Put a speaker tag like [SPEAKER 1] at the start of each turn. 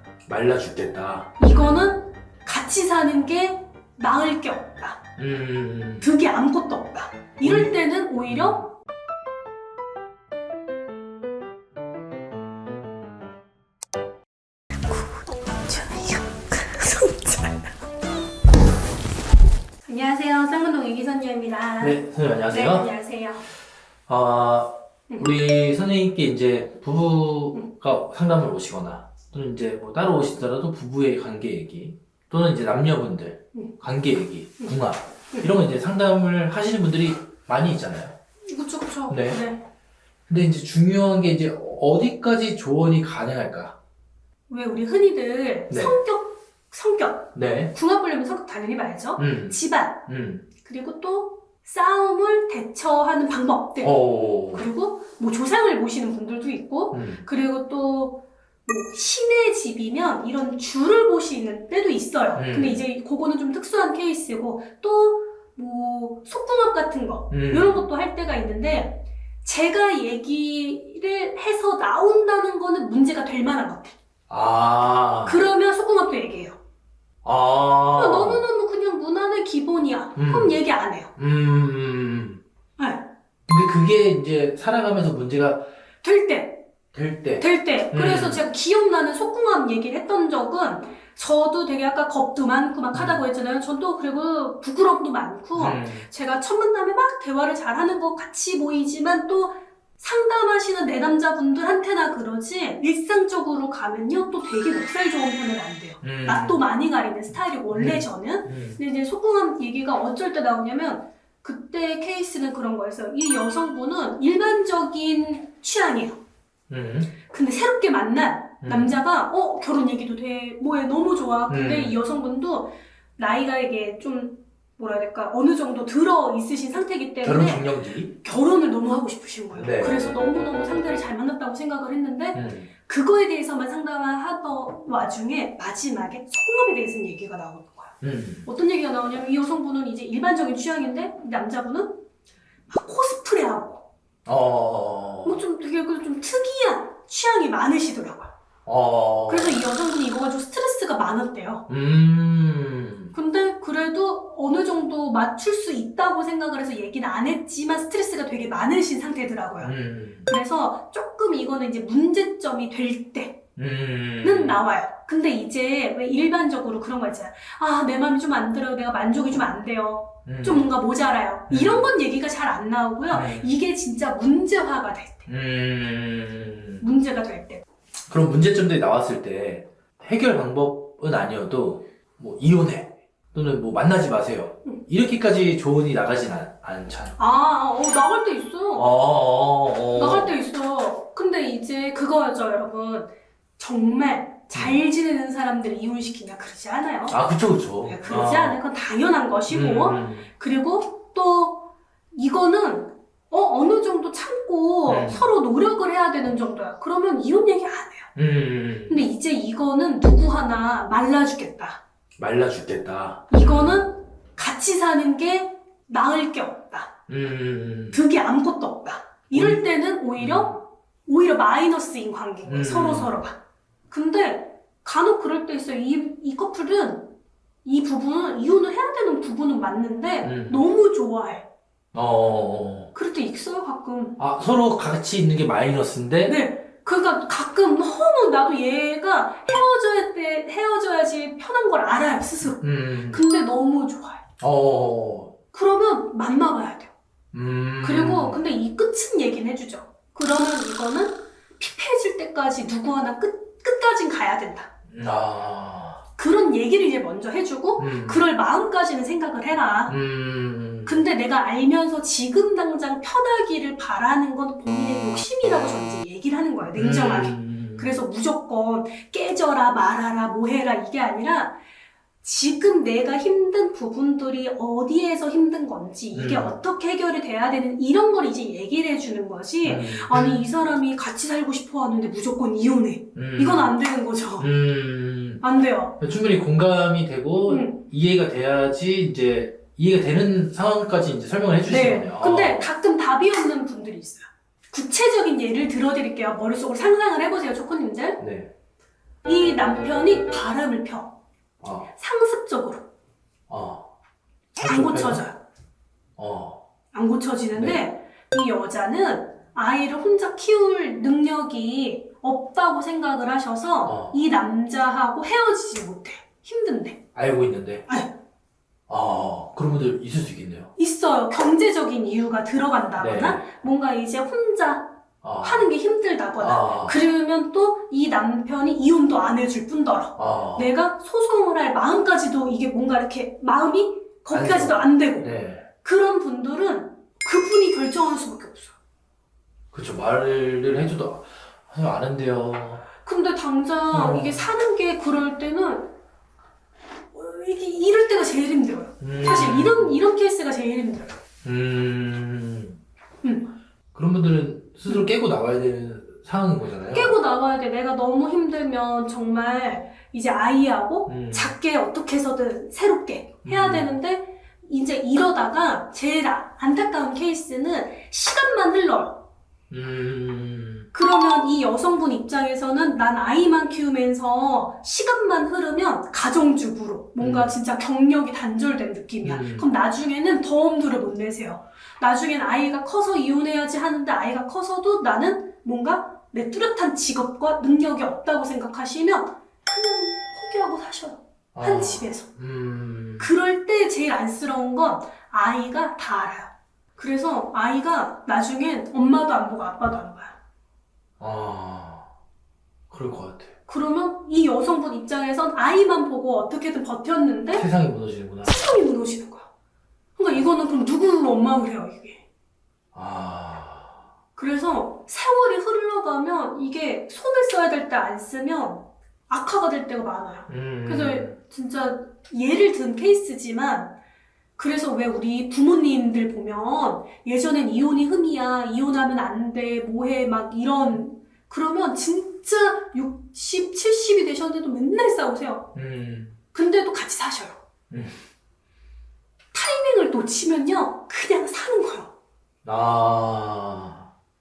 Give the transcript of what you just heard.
[SPEAKER 1] 말라 죽겠다.
[SPEAKER 2] 이거는 같이 사는 게 나을 게 없다.
[SPEAKER 1] 음,
[SPEAKER 2] 득이 아무것도 없다. 이럴 때는 오히려 안녕하세요. 쌍문동 이기선녀입니다.
[SPEAKER 1] 네, 선생님
[SPEAKER 2] 네,
[SPEAKER 1] 안녕하세요.
[SPEAKER 2] 안녕하세요.
[SPEAKER 1] 아,
[SPEAKER 2] 음.
[SPEAKER 1] 우리 선생님께 이제 부부가 상담을 오시거나 또는 이제 뭐 따로 오시더라도 부부의 관계 얘기 또는 이제 남녀분들
[SPEAKER 2] 음.
[SPEAKER 1] 관계 얘기,
[SPEAKER 2] 음.
[SPEAKER 1] 궁합 이런 거 이제 상담을 하시는 분들이 많이 있잖아요.
[SPEAKER 2] 그쵸, 그쵸.
[SPEAKER 1] 네. 근데 이제 중요한 게 이제 어디까지 조언이 가능할까?
[SPEAKER 2] 왜 우리 흔히들
[SPEAKER 1] 네.
[SPEAKER 2] 성격, 성격,
[SPEAKER 1] 네.
[SPEAKER 2] 궁합 보려면 성격 당연히 봐야죠.
[SPEAKER 1] 음.
[SPEAKER 2] 집안,
[SPEAKER 1] 음.
[SPEAKER 2] 그리고 또 싸움을 대처하는 방법들.
[SPEAKER 1] 오.
[SPEAKER 2] 그리고 뭐 조상을 모시는 분들도 있고,
[SPEAKER 1] 음.
[SPEAKER 2] 그리고 또 뭐 신의 집이면 이런 줄을 보시는 때도 있어요.
[SPEAKER 1] 음.
[SPEAKER 2] 근데 이제 그거는 좀 특수한 케이스고 또 뭐 속궁합 같은 거
[SPEAKER 1] 음.
[SPEAKER 2] 이런 것도 할 때가 있는데 제가 얘기를 해서 나온다는 거는 문제가 될 만한 것들.
[SPEAKER 1] 아.
[SPEAKER 2] 그러면 속궁합도 얘기해요.
[SPEAKER 1] 아.
[SPEAKER 2] 아, 너무너무 그냥 무난의 기본이야.
[SPEAKER 1] 음.
[SPEAKER 2] 그럼 얘기.
[SPEAKER 1] 음.
[SPEAKER 2] 네.
[SPEAKER 1] 근데 그게 이제 살아가면서 문제가
[SPEAKER 2] 될 때,
[SPEAKER 1] 될 때.
[SPEAKER 2] 될 때.
[SPEAKER 1] 음.
[SPEAKER 2] 그래서 제가 기억나는 속궁합 얘기를 했던 적은 저도 되게 아까 겁도 많고 막 하다고 했잖아요. 저도 그리고 부끄러움도 많고
[SPEAKER 1] 음.
[SPEAKER 2] 제가 첫 만남에 막 대화를 잘하는 것 같이 보이지만 또 상담하시는 내 남자분들한테나 그러지 일상적으로 가면요 또 되게 멱살 좋은 편은 안 돼요.
[SPEAKER 1] 음.
[SPEAKER 2] 낯도 많이 가리는 스타일이고 원래
[SPEAKER 1] 음.
[SPEAKER 2] 저는
[SPEAKER 1] 음.
[SPEAKER 2] 근데 이제 속궁합 얘기가 어쩔 때 나오냐면 그때 케이스는 그런 거였어요. 이 여성분은 일반적인 취향이에요.
[SPEAKER 1] 음.
[SPEAKER 2] 근데 새롭게 만난
[SPEAKER 1] 음.
[SPEAKER 2] 남자가 어 결혼 얘기도 돼 뭐해 너무 좋아. 근데
[SPEAKER 1] 음.
[SPEAKER 2] 이 여성분도 나이가 이게 좀 뭐라 해야 될까 어느 정도 들어 있으신 상태이기
[SPEAKER 1] 결혼
[SPEAKER 2] 때문에
[SPEAKER 1] 경력이.
[SPEAKER 2] 결혼을 너무 하고 싶으신 거예요.
[SPEAKER 1] 네.
[SPEAKER 2] 그래서 너무너무 상대를 잘 만났다고 생각을 했는데
[SPEAKER 1] 음.
[SPEAKER 2] 그거에 대해서만 상담을 하던 와중에 마지막에 속궁합에 대해서는 얘기가 나오는 거야.
[SPEAKER 1] 음.
[SPEAKER 2] 어떤 얘기가 나오냐면 이 여성분은 이제 일반적인 취향인데 이 남자분은 막 코스프레하고
[SPEAKER 1] 어.
[SPEAKER 2] 뭐 좀 되게 그좀 특이한 취향이 많으시더라고요.
[SPEAKER 1] 어.
[SPEAKER 2] 그래서 이 여성분이 이거 가지고 스트레스가 많았대요.
[SPEAKER 1] 음.
[SPEAKER 2] 근데 맞출 수 있다고 생각을 해서 얘기는 안 했지만 스트레스가 되게 많으신 상태더라고요.
[SPEAKER 1] 음.
[SPEAKER 2] 그래서 조금 이거는 이제 문제점이 될 때는
[SPEAKER 1] 음.
[SPEAKER 2] 나와요. 근데 이제 왜 일반적으로 그런 거 있잖아요. 아, 내 마음이 좀 안 들어요. 내가 만족이 좀 안 돼요.
[SPEAKER 1] 음.
[SPEAKER 2] 좀 뭔가 모자라요.
[SPEAKER 1] 음.
[SPEAKER 2] 이런 건 얘기가 잘 안 나오고요.
[SPEAKER 1] 음.
[SPEAKER 2] 이게 진짜 문제화가 될 때.
[SPEAKER 1] 음.
[SPEAKER 2] 문제가 될 때.
[SPEAKER 1] 그런 문제점들이 나왔을 때 해결 방법은 아니어도 뭐 이혼해 또는 뭐 만나지 마세요
[SPEAKER 2] 음.
[SPEAKER 1] 이렇게까지 조언이 나가진 않, 않잖아.
[SPEAKER 2] 아, 어, 나갈 때 있어요.
[SPEAKER 1] 어, 어, 어.
[SPEAKER 2] 나갈 때 있어. 근데 이제 그거죠, 여러분. 정말 잘 지내는 사람들을 이혼시키냐 그러지 않아요.
[SPEAKER 1] 아 그쵸 그쵸.
[SPEAKER 2] 네, 그러지
[SPEAKER 1] 아.
[SPEAKER 2] 않아요. 그건 당연한 것이고.
[SPEAKER 1] 음,
[SPEAKER 2] 그리고 또 이거는 어, 어느 정도 참고
[SPEAKER 1] 음.
[SPEAKER 2] 서로 노력을 해야 되는 정도야. 그러면 이혼 얘기 안 해요.
[SPEAKER 1] 음, 음.
[SPEAKER 2] 근데 이제 이거는 누구 하나 말라 죽겠다.
[SPEAKER 1] 말라 죽겠다.
[SPEAKER 2] 이거는 같이 사는 게 나을 게 없다.
[SPEAKER 1] 음,
[SPEAKER 2] 득이 아무것도 없다. 이럴 때는 오히려 오히려 마이너스인 관계고
[SPEAKER 1] 음.
[SPEAKER 2] 서로 서로가. 근데 간혹 그럴 때 있어요. 이, 이 커플은 이 부부는 이혼을 해야 되는 부부는 맞는데
[SPEAKER 1] 음.
[SPEAKER 2] 너무 좋아해.
[SPEAKER 1] 어.
[SPEAKER 2] 그럴 때 있어요 가끔.
[SPEAKER 1] 아 서로 같이 있는 게 마이너스인데.
[SPEAKER 2] 네. 그러니까 가끔 너 무 나도 얘가 헤어져야 때 헤어져야지 편한 걸 알아요 스스로.
[SPEAKER 1] 음.
[SPEAKER 2] 근데 너무 좋아해.
[SPEAKER 1] 어.
[SPEAKER 2] 그러면 만나봐야 돼요.
[SPEAKER 1] 음.
[SPEAKER 2] 그리고 근데 이 끝은 얘기는 해주죠. 그러면 이거는 피폐해질 때까지 누구 하나 끝 끝까진 가야 된다.
[SPEAKER 1] 아.
[SPEAKER 2] 그런 얘기를 이제 먼저 해주고
[SPEAKER 1] 음.
[SPEAKER 2] 그럴 마음까지는 생각을 해라.
[SPEAKER 1] 음.
[SPEAKER 2] 근데 내가 알면서 지금 당장 편하기를 바라는 건 본인의 욕심이라고 저는 이제 얘기를 하는 거예요. 냉정하게.
[SPEAKER 1] 음.
[SPEAKER 2] 그래서 무조건 깨져라 말아라 뭐해라 이게 아니라 지금 내가 힘든 부분들이 어디에서 힘든 건지 이게
[SPEAKER 1] 음.
[SPEAKER 2] 어떻게 해결이 돼야 되는 이런 걸 이제 얘기를 해주는 거지
[SPEAKER 1] 음.
[SPEAKER 2] 아니 이 사람이 같이 살고 싶어 하는데 무조건 이혼해
[SPEAKER 1] 음.
[SPEAKER 2] 이건 안 되는 거죠
[SPEAKER 1] 음.
[SPEAKER 2] 안 돼요
[SPEAKER 1] 충분히 공감이 되고
[SPEAKER 2] 음.
[SPEAKER 1] 이해가 돼야지 이제 이해가 되는 상황까지 이제 설명을
[SPEAKER 2] 네.
[SPEAKER 1] 해주시네요.
[SPEAKER 2] 근데 가끔 답이 없는 분들이 있어요. 구체적인 예를 들어드릴게요. 머릿속으로 상상을 해보세요, 초코님들.
[SPEAKER 1] 네.
[SPEAKER 2] 이 남편이 바람을 펴.
[SPEAKER 1] 어.
[SPEAKER 2] 상습적으로.
[SPEAKER 1] 어.
[SPEAKER 2] 안 고쳐져요.
[SPEAKER 1] 어.
[SPEAKER 2] 안 고쳐지는데
[SPEAKER 1] 네.
[SPEAKER 2] 이 여자는 아이를 혼자 키울 능력이 없다고 생각을 하셔서
[SPEAKER 1] 어.
[SPEAKER 2] 이 남자하고 헤어지지 못해. 힘든데.
[SPEAKER 1] 알고 있는데.
[SPEAKER 2] 네.
[SPEAKER 1] 아, 그런 분들 있을 수 있겠네요.
[SPEAKER 2] 있어요. 경제적인 이유가 들어간다거나
[SPEAKER 1] 네.
[SPEAKER 2] 뭔가 이제 혼자
[SPEAKER 1] 아.
[SPEAKER 2] 하는 게 힘들다거나
[SPEAKER 1] 아.
[SPEAKER 2] 그러면 또 이 남편이 이혼도 안 해줄 뿐더러
[SPEAKER 1] 아.
[SPEAKER 2] 내가 소송을 할 마음까지도 이게 뭔가 이렇게 마음이 거기까지도 안 되고
[SPEAKER 1] 네.
[SPEAKER 2] 그런 분들은 그분이 결정할 수밖에 없어요.
[SPEAKER 1] 그쵸. 말을 해줘도 하지 않은데요.
[SPEAKER 2] 근데 당장
[SPEAKER 1] 어.
[SPEAKER 2] 이게 사는 게 그럴 때는 제일 힘들어요.
[SPEAKER 1] 음.
[SPEAKER 2] 사실 이런 이런 케이스가 제일 힘들어요.
[SPEAKER 1] 음.
[SPEAKER 2] 음.
[SPEAKER 1] 그런 분들은 스스로 깨고 나와야 되는 상황인 거잖아요.
[SPEAKER 2] 깨고 나와야 돼. 내가 너무 힘들면 정말 이제 아이하고
[SPEAKER 1] 음.
[SPEAKER 2] 작게 어떻게 해서든 새롭게 해야
[SPEAKER 1] 음.
[SPEAKER 2] 되는데 이제 이러다가 제일 아- 안타까운 케이스는 시간만 흘러요.
[SPEAKER 1] 음.
[SPEAKER 2] 그러면 이 여성분 입장에서는 난 아이만 키우면서 시간만 흐르면 가정주부로 뭔가
[SPEAKER 1] 음.
[SPEAKER 2] 진짜 경력이 단절된 느낌이야.
[SPEAKER 1] 음.
[SPEAKER 2] 그럼 나중에는 더 엄두를 못 내세요. 나중엔 아이가 커서 이혼해야지 하는데 아이가 커서도 나는 뭔가 내 뚜렷한 직업과 능력이 없다고 생각하시면 그냥 포기하고 사셔요. 한
[SPEAKER 1] 아.
[SPEAKER 2] 집에서.
[SPEAKER 1] 음.
[SPEAKER 2] 그럴 때 제일 안쓰러운 건 아이가 다 알아요. 그래서 아이가 나중엔 엄마도 안 보고 아빠도 안 봐요.
[SPEAKER 1] 아. 그럴 것 같아.
[SPEAKER 2] 그러면 이 여성분 입장에선 아이만 보고 어떻게든 버텼는데
[SPEAKER 1] 세상이 무너지는구나.
[SPEAKER 2] 세상이 무너지는 거야. 그러니까 이거는 그럼 누구 원망을 해요, 이게.
[SPEAKER 1] 아.
[SPEAKER 2] 그래서 세월이 흘러가면 이게 손을 써야 될 때 안 쓰면 악화가 될 때가 많아요.
[SPEAKER 1] 음.
[SPEAKER 2] 그래서 진짜 예를 든 케이스지만 그래서 왜 우리 부모님들 보면 예전엔 이혼이 흠이야 이혼하면 안 돼 뭐해 막 이런 그러면 진짜 60, 70이 되셨는데도 맨날 싸우세요
[SPEAKER 1] 음.
[SPEAKER 2] 근데도 같이 사셔요
[SPEAKER 1] 음.
[SPEAKER 2] 타이밍을 놓치면요 그냥 사는 거예요
[SPEAKER 1] 아.